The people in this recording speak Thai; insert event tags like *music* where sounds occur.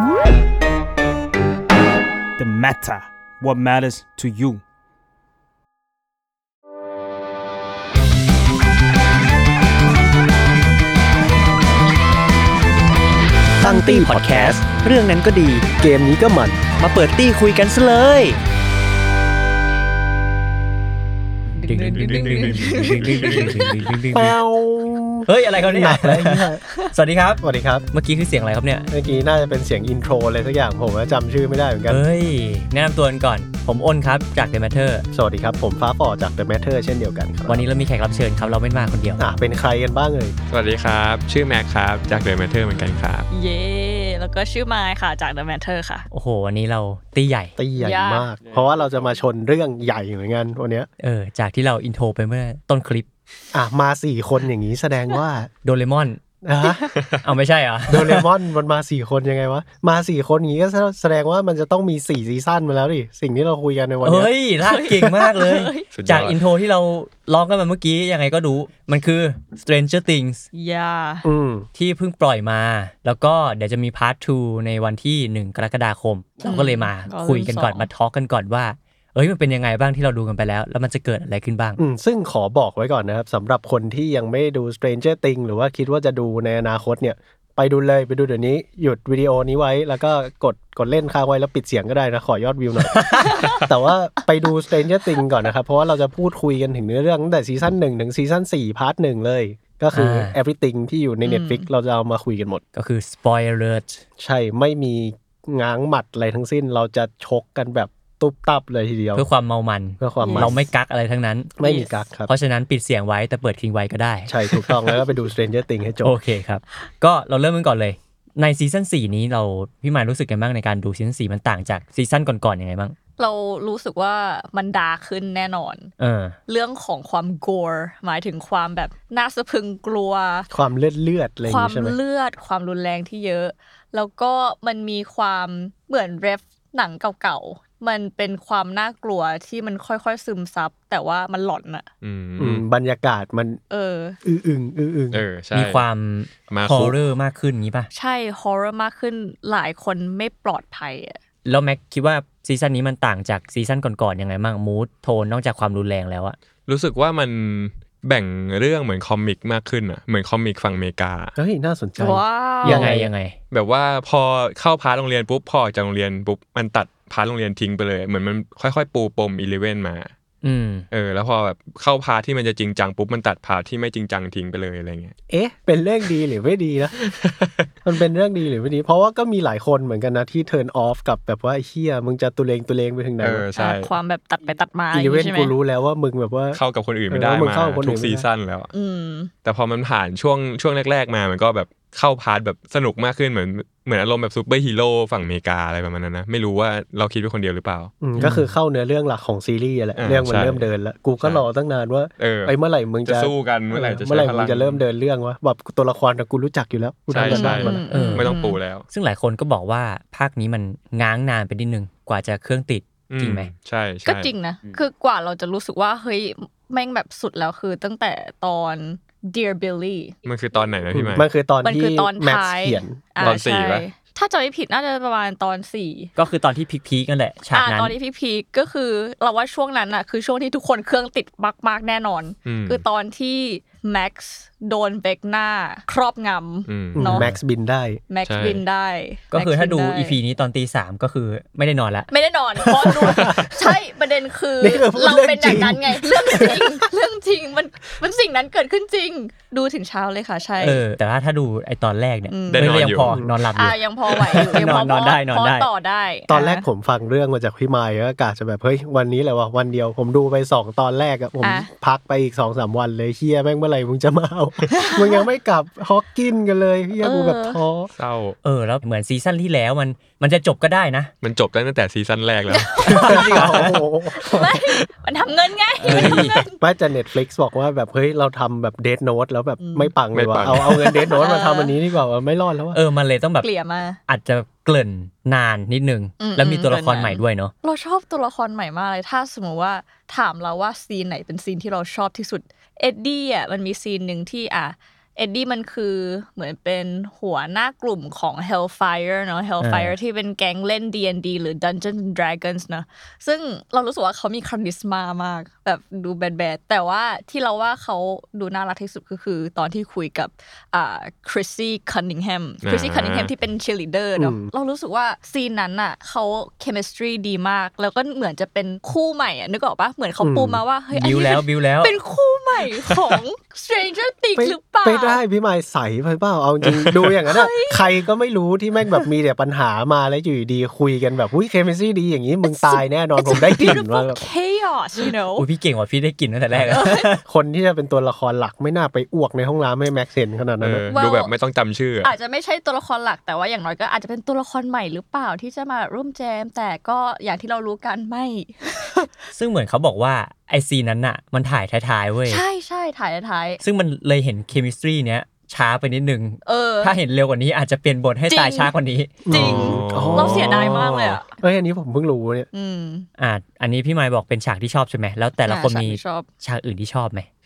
the matter what matters to you ตั้งตี้พอดแคสต์เรื่องนั้นก็ดี เกมนี้ก็มัน มาเปิดตี้คุยกันซะเลย เฮ้ย อะไรเขาเนี่ยสวัสดีครับ สวัสดีครับ เมื่อกี้คือเสียงอะไรครับเนี่ย เมื่อกี้น่าจะเป็นเสียงอินโทรเลยสักอย่างผมก็จำชื่อไม่ได้เหมือนกัน เฮ้ย แนะนำตัวกันก่อน ผมอ้นครับ จาก The Matter สวัสดีครับ ผมฟ้าฝ่อจาก The Matter เช่นเดียวกันครับ วันนี้เรามีแขกรับเชิญครับ เราไม่ได้มาคนเดียว อ่ะเป็นใครกันบ้างเอ่ย สวัสดีครับ ชื่อแม็กครับ จากเดอะแมทเทอร์เหมือนกันครับ เย่แล้วก็ชื่อไมค์ค่ะจาก The Matter ค่ะ โอ้โห วันนี้เราตีใหญ่ ตีใหญ่ ยาก มาก เพราะว่าเราจะมาชนเรื่องใหญ่เหมือนกันวันเนี้ย เออ จากที่เราอินโทรไปเมื่อต้นคลิป อ่ะมาสี่คนอย่างนี้แสดงว่า โดเร *laughs* มอน นะ เอาไม่ใช่เหรอ โดเรมอนมันมาสี่คนยังไงวะ มาสี่คนอย่างนี้ก็แสดงว่ามันจะต้องมีสี่ซีซั่นมาแล้วดิสิ่งที่เราคุยกันในวันเนี้ย เฮ้ยลากเก่งมากเลย สุดยอด จากอินโทรที่เราร้องกันมาเมื่อกี้ ยังไงก็รู้ มันคือ Stranger Things ย่า อืม ที่เพิ่งปล่อยมา แล้วก็เดี๋ยวจะมีพาร์ท 2 ในวันที่ 1 กรกฎาคม เราก็เลยมาคุยกันก่อน มาทอล์กกันก่อนว่า เอ้ย มันเป็นยังไงบ้างที่เราดูกันไปแล้ว แล้วมันจะเกิดอะไรขึ้นบ้าง อืมซึ่งขอบอกไว้ก่อนนะครับสำหรับคนที่ยังไม่ดู Stranger Things หรือว่าคิดว่าจะดูในอนาคตเนี่ย ไปดูเลยไปดูเดี๋ยวนี้หยุดวิดีโอนี้ไว้แล้วก็กดกดเล่นค้างไว้แล้วปิดเสียงก็ได้นะ ขอยอดวิวหน่อย *laughs* แต่ว่าไปดู Stranger Things ก่อนนะครับ เพราะว่าเราจะพูดคุยกันถึงเนื้อเรื่องตั้งแต่ซีซั่นหนึ่งถึงซีซั่นสี่พาร์ทหนึ่งเลย ก็คือ อ่า everything ที่อยู่ใน Netflix เราจะเอามาคุยกันหมด ก็คือ spoiler alert ใช่ไม่มีง้างหมัดอะไรทั้งสิ้นเราจะชกกันแบบตุบตับเลยทีเดียว เพื่อความเมามัน เพื่อความมัน เราไม่กักอะไรทั้งนั้น ไม่มีกักครับ เพราะฉะนั้นปิดเสียงไว้แต่เปิดทิ้งไว้ก็ได้ ใช่ถูกต้องแล้วก็ไปดู Stranger Things ให้จ โอบ เคครับ ก็เราเริ่มกันก่อนเลย ในซีซั่น4นี้เราพี่หมายรู้สึกกันบ้างในการดูซีซั่น4มันต่างจากซีซั่นก่อนๆยังไงบ้าง เรารู้สึกว่ามันดาร์กขึ้นแน่นอน เออ เรื่องของความโกรหมายถึงความแบบน่าสะพรึงกลัว ความเลือดเลือดอะไรอย่า ค ง วาม นี้ใช่ไหม เลือดความรุนแรงที่เยอะ แล้วก็มันมีความเหมือนเรฟหนังเก่าๆ มันเป็นความน่ากลัวที่มันค่อยๆซึมซับ แต่ว่ามันหลอนอะ อืม อืมบรรยากาศมัน เออ อื้ออึงอื้ออึง เออ ใช่ มีความ มา ฮ คุ อก ร์เรอร์มากขึ้นงี้ป่ะ ใช่ฮอร์เรมากขึ้นหลายคนไม่ปลอดภัยอะ แล้วแม็กคิดว่าซีซั่นนี้มันต่างจากซีซั่นก่อนๆยังไงบ้างมูดโทนนอกจากความรุนแรงแล้วอะ รู้สึกว่ามันแบ่งเรื่องเหมือนคอมิกมากขึ้นอ่ะ เหมือนคอมิกฝั่งอเมริกา เฮ้ยน่าสนใจ ว้าว ยังไงยังไง แบบว่าพอเข้าพาร์ทโรงเรียนปุ๊บ พอออกจากโรงเรียนปุ๊บ มันตัดพาร์ทโรงเรียนทิ้งไปเลย เหมือนมันค่อยๆ ปูปมอีเลเวนมา อืม เออ แล้วพอแบบเข้าพาร์ทที่มันจะจริงจังปุ๊บ มันตัดพาร์ทที่ไม่จริงจังทิ้งไปเลยอะไรเงี้ย เอ๊ะ เป็นเรื่องดีหรือไม่ดีนะ *laughs* มันเป็นเรื่องดีหรือไม่ดี เพราะว่าก็มีหลายคนเหมือนกันนะ ที่เทิร์นออฟกับแบบว่าไอ้เฮียมึงจะตุเลงตุเลงไปถึงไหน เออ ใช่ อ่ะความแบบตัดไปตัดมา อี อย่าง เวงี้นต์ ใช่ไหม กูรู้แล้วว่ามึงแบบว่า เข้ากับคนอื่นไม่ได้ เออมัน มา เข้ากับคนอื่น ทุก ไม่ได้ ซีซั่นแล้ว อืม แต่พอมันผ่านช่วงช่วงแรก ๆ มา มันก็แบบเข้าพาร์ทแบบสนุกมากขึ้นเหมือนเหมือนอารมณ์แบบซูเปอร์ฮีโร่ฝั่งอเมริกาอะไรประมาณนั้นนะ ไม่รู้ว่าเราคิดเป็นคนเดียวหรือเปล่า อืมก็คือเข้าเนื้อเรื่องหลักของซีรีส์แหละ อ่า เรื่องมัน ใช่ เริ่มเดินแล้ว กูก็ ใช่ รอตั้งนานว่า เออ ไอ้เมื่อไหร่มึงจะ จะสู้กันเมื่อไหร่จะใช้ เมื่อไหร่มึงจะ พลัง เริ่มเดินเรื่องวะแบบตัวละครแต่กูรู้จักอยู่แล้วกู ใช่ ทำกัน ใช่ บ้านมาแล้ว เออ ไม่ต้องปูแล้ว ซึ่งหลายคนก็บอกว่าภาคนี้มันง้างนานไปนิดนึง กว่าจะเครื่องติดจริงไหม อืใช่ใช่ ก็จริงนะ คือกว่าเราจะรู้สึกว่า เฮ้ย แม่งแบบสุดแล้วคือตั้งแต่ตอน Dear Billy มันคือตอนไหนนะพี่หมาย มันคือตอน มัน ที่ คือตอน แม็ก ท้า ซ์ ย เขียน ะ ตอนสี่ ใช่ ปะ ถ้าจำไม่ผิดน่าจะประมาณตอนสี่ ก็คือตอนที่พีคๆกันแหละ ฉาก อ่ะ นั้น ตอนที่พี่พีคก็คือเราว่าช่วงนั้นอ่ะ คือช่วงที่ทุกคนเครื่องติดมากๆแน่นอน อืม คือตอนที่แม็กซ์โดนเบกหน้า ครอบงำ อืม เนอะ แม็กซ์บินได้ แม็ก ใช่ ซ์วินได้ ก็คือถ้าดู แม็กซ์วินไ EP นี้ตอนตีสามก็คือไม่ได้นอนละ ไม่ได้นอนเพราะดู ใช่ประเด็นคือ นี่คือพูด เรา เรื่อง เป็น จ อ ริ ย่าง งนั้นไง เรื่องจริง เรื่องจริงมันมันสิ่งนั้นเกิดขึ้นจริง ดูถึงเช้าเลยค่ะ ใช่ เออ แต่ว่าถ้าดูไอตอนแรกเนี่ย อืม ได้นอน ก็ยั อยู่ พอนอนหลับอยู่ อ่ะยังพอไหวอยู่ยังพอน อนได้นอนได้ พต่อได้ ตอนแรก ะ ผมฟังเรื่องมาจากพี่ไมค์ก็กะจะแบบเฮ้ยวันนี้แหละว่ะวันเดียวผมดูไปสองตอนแรกอะผม อ่ะ พักไปอีกสองสามวันเลยเฮียแม่งเมื่อไหร่มึงจะมาเอา *laughs* มึงยังไม่กลับฮอกกินกันเลยเฮียกูแบบท้อ เศร้า เออแล้วเหมือนซีซั่นที่แล้วมันมันจะจบก็ได้นะ มันจบตั้งแต่ซีซั่นแรกแล้ว ไม่มันทำเงินไง ไม่แต่ Netflix บอกว่าแบบ เฮ้ย เราทำแบบเดทโน้ตแล้วแบบไม่ปังเลย ไม่ปั ว่ะ ง เอาเอาเงินเดทโน้ต เออ มาทำอันนี้นี่แบบว่าไม่รอดแล้วว่ะ เออมันเลยต้องแบบ เกลี่ยมา อาจจะเกริ่นนานนิดนึง อืม แล้วมี อืม ตัวละคร เกริ่นนาน ใหม่ด้วยเนาะ เราชอบตัวละครใหม่มากเลย ถ้าสมมติว่าถามเราว่าซีนไหนเป็นซีนที่เราชอบที่สุด เอ็ดดี้อ่ะมันมีซีนหนึ่งที่อ่ะ เอ็ดดี้มันคือเหมือนเป็นหัวหน้ากลุ่มของ Hellfire เนาะ Hellfire ที่เป็นแก๊งเล่น D&D หรือ Dungeons and Dragons เนาะ ซึ่งเรารู้สึกว่าเขามีคาริสมามาก แบบดูแบดๆ แต่ว่าที่เราว่าเขาดูน่ารักที่สุดก็คือตอนที่คุยกับอ่าคริสซี่คันนิงแฮมคริสซี่ อ่า คันนิงแฮมที่เป็นเชลิเดอร์เนาะเรารู้สึกว่าซีนนั้นอ่ะเขาเคมีสตรีดีมาก แล้วก็เหมือนจะเป็นคู่ใหม่อ่ะนึกออกปะเหมือนเขาปูมาว่าเฮ้ยอัน บิว นี้ แล้ว เป็น บิวแล้ว เป็นคู่ใหม่ของ Stranger Things หรือเปล่า ไปได้พี่หมายใสไปเปล่าเอาจริง ดูอย่างนั้นอะใครก็ไม่รู้ที่แม่งแบบมีแต่ปัญหามาแล้วอยู่ดีๆคุยกันแบบอุ้ยเคมีซี่ดีอย่างนี้มึง It's ตายแน่นอน It's ผมได้กลิ่น beautiful ว่าแบบ chaos you know อุ้ยพี่เก่งว่ะพี่ได้กลิ่นตั้งแต่แรกอะ คนที่จะเป็นตัวละครหลักไม่น่าไปอ้วกในห้องน้ำให้แม็กเซนขนาด เอ นั้น อ นะ ว่า ดูแบบไม่ต้องจำชื่ออะ อาจจะไม่ใช่ตัวละครหลักแต่ว่าอย่างน้อยก็อาจจะเป็นตัวละครใหม่หรือเปล่าที่จะมาร่วมแจม แต่ก็อย่างที่เรารู้กันไม่ *laughs* ซึ่งเหมือนเขาบอกว่าไอซีนนั้นน่ะ มันถ่ายท้ายๆเว้ย ใช่ใช่ถ่ายท้าย ซึ่งมันเลยเห็นเคมิสตรีเนี้ยช้าไปนิดนึง เออ ถ้าเห็นเร็วกว่านี้อาจจะเปลี่ยนบทให้ จริง ตายช้ากว่านี้ จริง อ๋อ เราเสียดายมากเลยอ่ะ เอ้ยอันนี้ผมเพิ่งรู้เนี่ย อืม อ่าอันนี้พี่ไมายบอกเป็นฉากที่ชอบใช่ไหมแล้วแต่ละคนมี อ่าฉัชอบ ฉากอื่นที่ชอบไหม